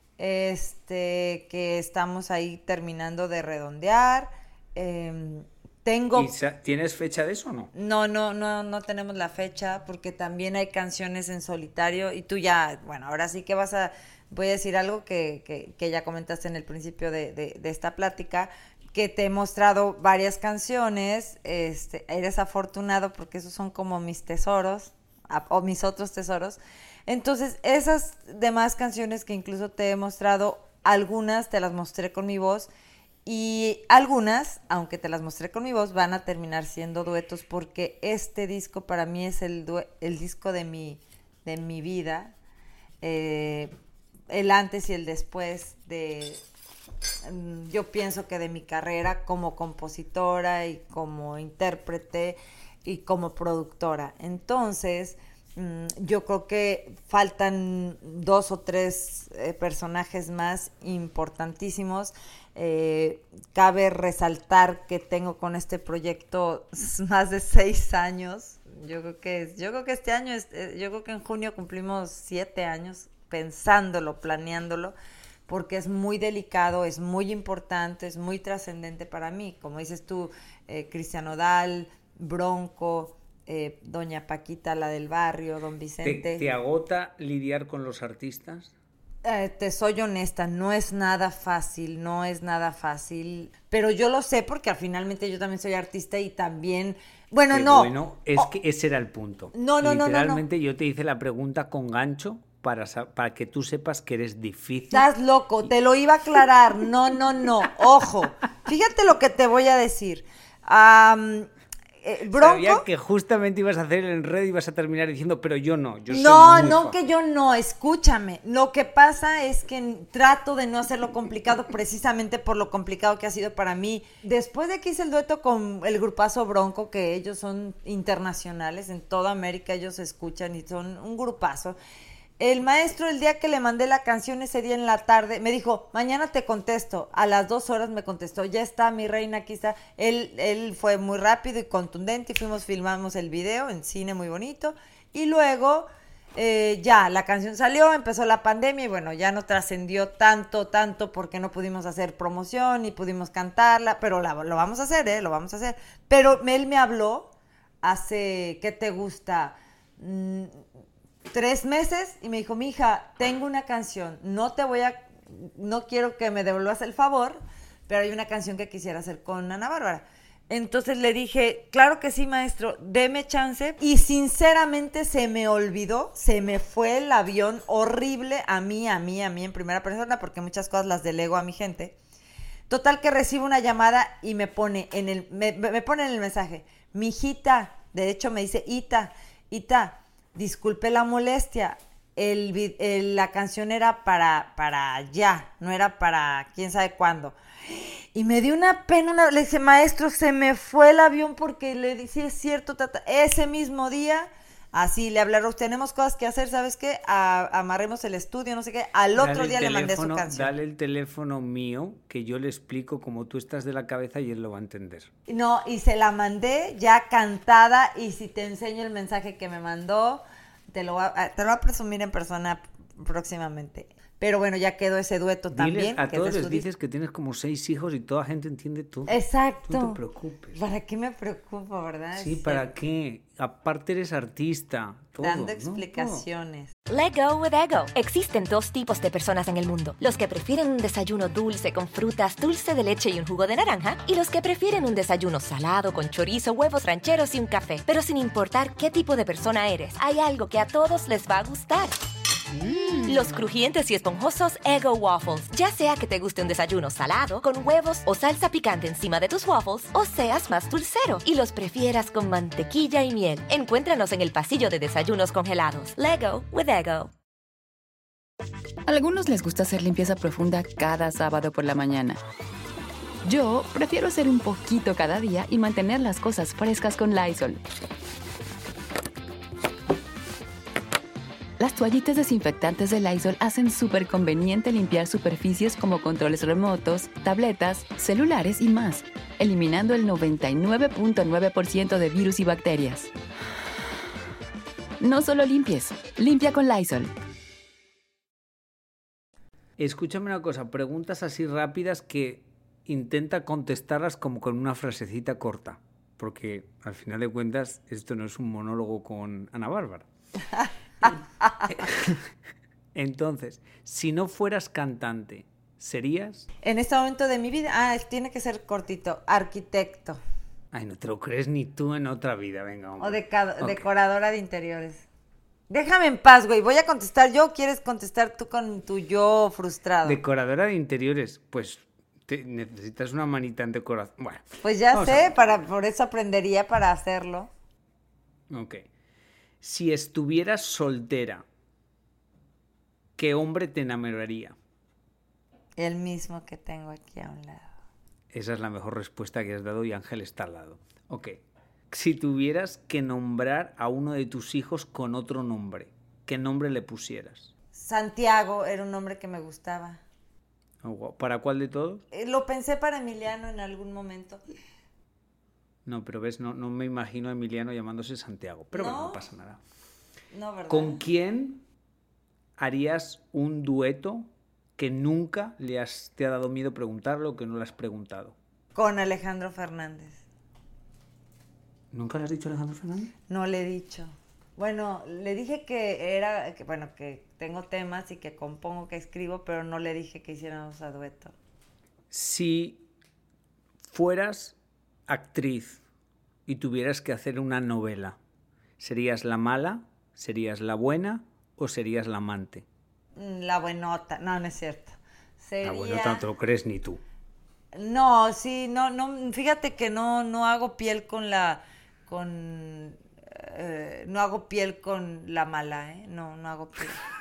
este, que estamos ahí terminando de redondear. Em, tengo... ¿Tienes fecha de eso o no? No, no, no, no tenemos la fecha porque también hay canciones en solitario y tú ya, bueno, ahora sí que vas a, voy a decir algo que, que, que ya comentaste en el principio de, de, de esta plática, que te he mostrado varias canciones. Este, eres afortunado porque esos son como mis tesoros o mis otros tesoros. Entonces, esas demás canciones que incluso te he mostrado, algunas te las mostré con mi voz y algunas, aunque te las mostré con mi voz, van a terminar siendo duetos porque este disco para mí es el, el disco de mi, de mi vida, eh, el antes y el después de, yo pienso que de mi carrera como compositora y como intérprete y como productora. Entonces, mm, yo creo que faltan dos o tres eh, personajes más importantísimos. Eh, cabe resaltar que tengo con este proyecto más de seis años. Yo creo que, yo creo que este año, eh, yo creo que en junio cumplimos siete años pensándolo, planeándolo porque es muy delicado, es muy importante, es muy trascendente para mí. Como dices tú, eh, Cristian Odal, Bronco, eh, Doña Paquita, la del barrio, Don Vicente. ¿Te, agota lidiar con los artistas? Eh, te soy honesta, no es nada fácil, no es nada fácil, pero yo lo sé porque finalmente yo también soy artista y también, bueno, no. Bueno, es oh. que ese era el punto. No, no, no. Literalmente yo te hice la pregunta con gancho para, para que tú sepas que eres difícil. Estás loco, te lo iba a aclarar. No, no, no. Ojo, fíjate lo que te voy a decir. Eh, Bronco. Sabía que justamente ibas a hacer el enredo y ibas a terminar diciendo, pero yo no. Yo no, no que yo no, escúchame. Lo que pasa es que trato de no hacerlo complicado precisamente por lo complicado que ha sido para mí. Después de que hice el dueto con el grupazo Bronco, que ellos son internacionales, en toda América ellos escuchan y son un grupazo. El maestro, el día que le mandé la canción ese día en la tarde, me dijo, mañana te contesto. A las dos horas me contestó, ya está, mi reina, está. Él, él fue muy rápido y contundente y fuimos, filmamos el video en cine muy bonito. Y luego, eh, ya, la canción salió, empezó la pandemia y bueno, ya no trascendió tanto, tanto porque no pudimos hacer promoción y pudimos cantarla, pero lo vamos a hacer, ¿eh? Lo vamos a hacer. Pero él me habló hace, ¿qué te gusta? Mm, tres meses y me dijo, mi hija, tengo una canción, no te voy a, no quiero que me devuelvas el favor, pero hay una canción que quisiera hacer con Ana Bárbara. Entonces le dije, claro que sí, maestro, deme chance. Y sinceramente se me olvidó, se me fue el avión horrible a mí, a mí, a mí en primera persona, porque muchas cosas las delego a mi gente. Total que recibo una llamada y me pone en el, me, me pone en el mensaje, mi hijita, de hecho me dice, Ita, Ita, disculpe la molestia, el, el, la canción era para, para ya, no era para quién sabe cuándo. Y me dio una pena, le dije, maestro, se me fue el avión porque le dije, es cierto, tata. ese mismo día, así le hablaron, tenemos cosas que hacer, ¿sabes qué? amarremos el estudio, no sé qué. Al otro día le mandé su canción. Dale el teléfono mío, que yo le explico cómo tú estás de la cabeza y él lo va a entender. No, y se la mandé ya cantada, y si te enseño el mensaje que me mandó, te lo, te lo voy a presumir en persona próximamente. Pero bueno, ya quedó ese dueto también. A todos les dices que tienes como seis hijos y toda gente entiende todo. Exacto. No te preocupes. ¿Para qué me preocupo, verdad? Sí, ¿para qué? Aparte eres artista. Dando explicaciones. Let go with ego. Existen dos tipos de personas en el mundo: los que prefieren un desayuno dulce con frutas, dulce de leche y un jugo de naranja, y los que prefieren un desayuno salado con chorizo, huevos rancheros y un café. Pero sin importar qué tipo de persona eres, hay algo que a todos les va a gustar. Los crujientes y esponjosos Ego Waffles. Ya sea que te guste un desayuno salado, con huevos o salsa picante encima de tus waffles, o seas más dulcero y los prefieras con mantequilla y miel. Encuéntranos en el pasillo de desayunos congelados. Lego with Ego. algunos les gusta hacer limpieza profunda cada sábado por la mañana. Yo prefiero hacer un poquito cada día y mantener las cosas frescas con Lysol. Las toallitas desinfectantes de Lysol hacen súper conveniente limpiar superficies como controles remotos, tabletas, celulares y más, eliminando el 99.9% de virus y bacterias. No solo limpies, limpia con Lysol. Escúchame una cosa, preguntas así rápidas que intenta contestarlas como con una frasecita corta, porque al final de cuentas esto no es un monólogo con Ana Bárbara. Entonces, si no fueras cantante, ¿serías? En este momento de mi vida, ah, tiene que ser cortito, arquitecto. Ay, no te lo crees ni tú en otra vida, venga. O decoradora de interiores. Déjame en paz, güey. Voy a contestar yo. ¿Quieres contestar tú con tu yo frustrado? Decoradora de interiores. Pues necesitas una manita en decoración. Bueno. Pues ya sé, para, por eso aprendería para hacerlo. Ok si estuvieras soltera, ¿qué hombre te enamoraría? El mismo que tengo aquí a un lado. Esa es la mejor respuesta que has dado y Ángel está al lado. Ok. Si tuvieras que nombrar a uno de tus hijos con otro nombre, ¿qué nombre le pusieras? Santiago era un nombre que me gustaba. Oh, ¿Para cuál de todos? Eh, lo pensé para Emiliano en algún momento. No, pero ves, no, no me imagino a Emiliano llamándose Santiago. Pero bueno, no pasa nada. No, ¿verdad? ¿Con quién harías un dueto que nunca le has, te ha dado miedo preguntarlo o que no le has preguntado? Con Alejandro Fernández. ¿Nunca le has dicho a Alejandro Fernández? No le he dicho. Bueno, le dije que era, que, bueno, que tengo temas y que compongo, que escribo, pero no le dije que hiciéramos a dueto. Si fueras actriz y tuvieras que hacer una novela, ¿serías la mala, serías la buena o serías la amante? Mm, la buenota, no, no es cierto. La buenota no te lo crees ni tú. No, sí, no, no, fíjate que no, no hago piel con la, con, eh, no hago piel con la mala, ¿eh? No, no hago piel.